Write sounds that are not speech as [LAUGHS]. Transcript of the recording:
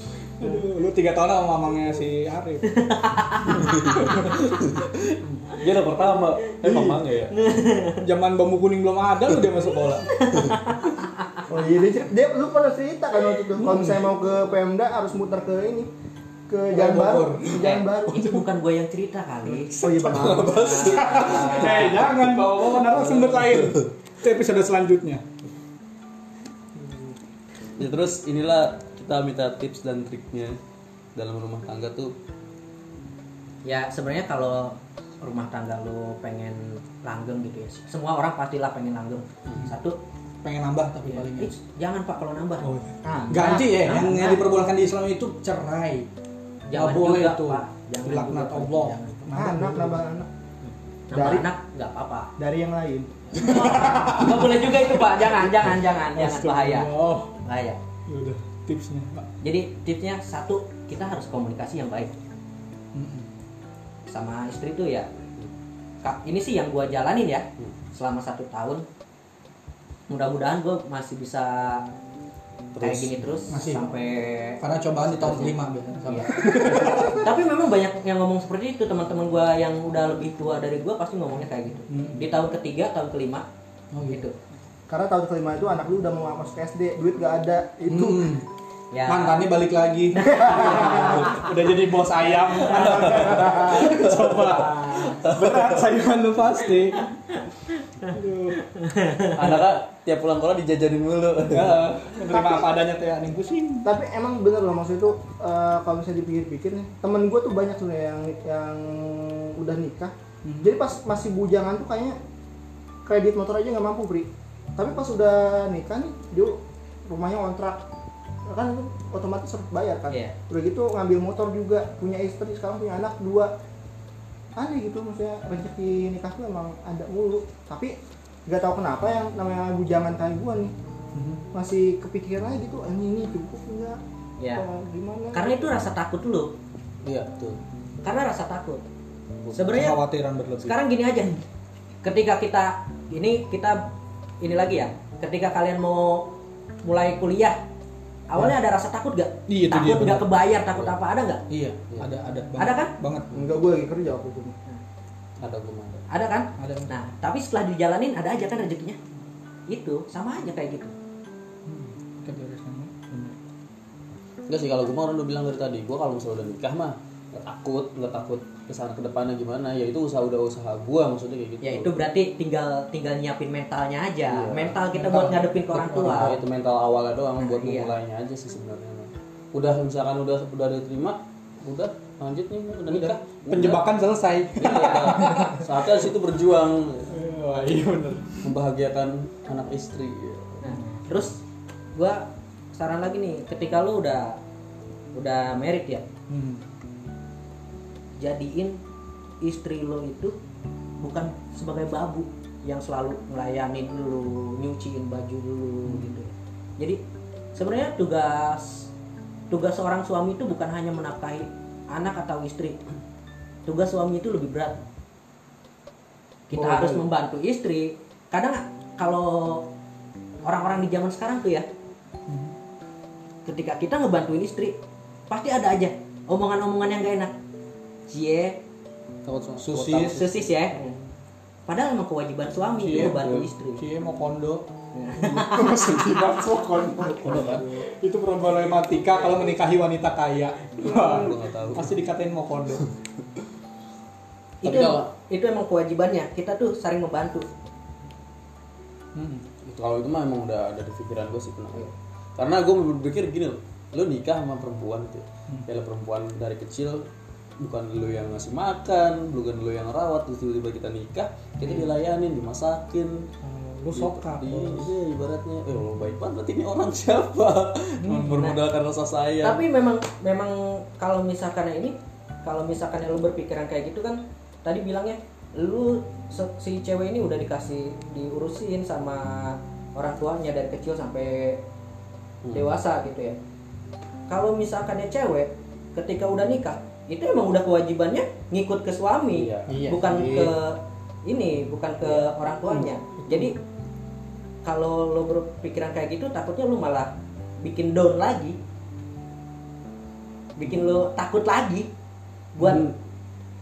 Lu tiga tahun sama mamangnya si Arif. dia udah pertama eh mamang ya Zaman bambu kuning belum ada lu dia masuk sekolah. Oh iya, dia, cer- dia lu pernah cerita kan waktu itu kalau misalnya mau ke Pemda harus muter ke ini ke Jalan Baru, Bogor. Ke Eh, Jalan Baru. itu bukan gua yang cerita kali. Oh iya bang. eh jangan bawa-bawa narasumber lain. Itu episode selanjutnya. Ya, terus inilah kita minta tips dan triknya dalam rumah tangga tuh Ya sebenarnya kalau rumah tangga lu pengen langgeng gitu ya. Semua orang pastilah pengen langgeng. Satu, Pengen nambah tapi Hmm. ya, paling ih, jangan Pak kalau nambah. Oh, Nah, Ganti ya, nah, yang nah. diperbolehkan di Islam itu cerai. Jangan Nggak boleh juga, itu. Pak. Jangan Laknat juga, Pak. Allah. Jangan. Anak nambah anak Nambah Dari- anak nggak apa-apa. dari yang lain. Nggak boleh juga itu pak, jangan, jangan, jangan, jangan bahaya, Oh, bahaya. ya udah tipsnya, Pak. Jadi tipsnya satu, kita harus komunikasi yang baik sama istri itu ya. Kak, ini sih yang gua jalanin ya selama satu tahun. Mudah-mudahan gua masih bisa kayak Terus. gini terus Masih. sampai. Karena cobaan di tahun kelima biasanya. Iya. [LAUGHS] sampai- Tapi memang banyak yang ngomong seperti itu teman-teman gua yang udah lebih tua dari gua pasti ngomongnya kayak gitu. Hmm. Di tahun ketiga, tahun kelima, Oh, gitu. gitu. Karena tahun kelima itu anak lu udah mau masuk SD, duit gak ada. Itu Hmm. Ya. Mantannya balik lagi. [LAUGHS] Udah jadi bos ayam. Coba. Berat saingan lu pasti. Anaknya tiap pulang sekolah dijajanin mulu. Iya. Ya, menerima apa adanya teh nih pusing. tapi emang bener loh maksud itu eh, kalau misalnya dipikir-pikir nih temen gue tuh banyak sebenarnya yang yang udah nikah jadi pas masih bujangan tuh kayaknya kredit motor aja nggak mampu pri tapi pas udah nikah nih dia rumahnya kontrak kan itu otomatis harus bayar kan Iya. udah gitu ngambil motor juga punya istri sekarang punya anak dua aneh gitu maksudnya rezeki nikah tuh emang ada mulu tapi nggak tahu kenapa yang namanya bujangan kayak gue nih Mm-hmm. masih kepikiran aja gitu anjing ini cukup enggak Ya. Apa gimana Karena itu rasa takut dulu. Iya, betul. Karena rasa takut. Sebenarnya Kekhawatiran berlebih. sekarang gini aja. Ketika kita ini kita ini lagi ya. Ketika kalian mau mulai kuliah, awalnya ada rasa takut gak? Iya, Ya. itu dia, takut nggak benar. kebayar, takut apa ada nggak? Iya, ada ada banget. Ada kan? Banget. enggak gue lagi kerja aku Ya. tuh Ada gimana? Ada kan? Ada. Nah, tapi setelah dijalanin ada aja kan rezekinya. Itu sama aja kayak gitu. Kita beres ngomong. Bener. Enggak sih kalau gue mah orang udah bilang dari tadi, gue kalau misalnya udah nikah mah nggak takut, nggak takut kesana kedepannya gimana, ya itu usaha udah usaha gue maksudnya kayak gitu. Ya itu berarti tinggal tinggal nyiapin mentalnya aja. Iya. Mental kita Mental. buat ngadepin ke orang tua. Nah, itu mental awalnya doang buat Iya. memulainya aja sih sebenarnya. Udah misalkan udah udah diterima, udah lanjut nih udah nikah. Udah. Penjebakan selesai. Iya. Saatnya di situ berjuang Wah, iya bener. membahagiakan anak istri. Iya. Nah, terus gua saran lagi nih, ketika lu udah udah merit ya, Hmm. jadiin istri lo itu bukan sebagai babu yang selalu ngelayanin dulu, nyuciin baju dulu gitu. Jadi sebenarnya tugas tugas seorang suami itu bukan hanya menafkahi anak atau istri. Tugas suami itu lebih berat. Kita harus membantu istri. Kadang kalau orang-orang di zaman sekarang tuh ya, ketika kita ngebantuin istri, pasti ada aja omongan-omongan yang gak enak. Cie, Takut sama Susis. sosis ya. Padahal emang kewajiban suami itu Iya, ngebantu betul. istri. Cie mau kondo. Iya. Sedih banget mau kondo. kan? Itu problematika kalau menikahi wanita kaya. Wah, Iya, Gua nggak tahu. Pasti dikatain mau kondo. Itu Tapi kalau- itu emang kewajibannya. Kita tuh saling membantu. Hmm. Itu kalau itu mah emang udah ada di pikiran gue sih kenapa. ya? Karena gue berpikir gini loh, lo nikah sama perempuan gitu. Hmm. Ya lah, perempuan dari kecil bukan lo yang ngasih makan, bukan lo yang rawat, terus tiba-tiba kita nikah, kita dilayanin, dimasakin, Hmm. eh, Lu sokap. Iya, iya, ibaratnya, eh lo baik banget, berarti ini orang [LAUGHS] siapa? Hmm. Cuma bermodalkan rasa Iya. sayang. Tapi memang memang kalau misalkan yang ini kalau misalkan yang lu berpikiran kayak gitu kan tadi bilangnya lu se- si cewek ini udah dikasih diurusin sama orang tuanya dari kecil sampai Hmm. dewasa gitu ya. Kalau misalkan ya cewek ketika udah nikah itu emang udah kewajibannya ngikut ke suami, Iya. Iya. bukan Iya. ke ini, bukan ke orang tuanya. Jadi kalau lo berpikiran kayak gitu takutnya lo malah bikin down lagi bikin lo takut lagi buat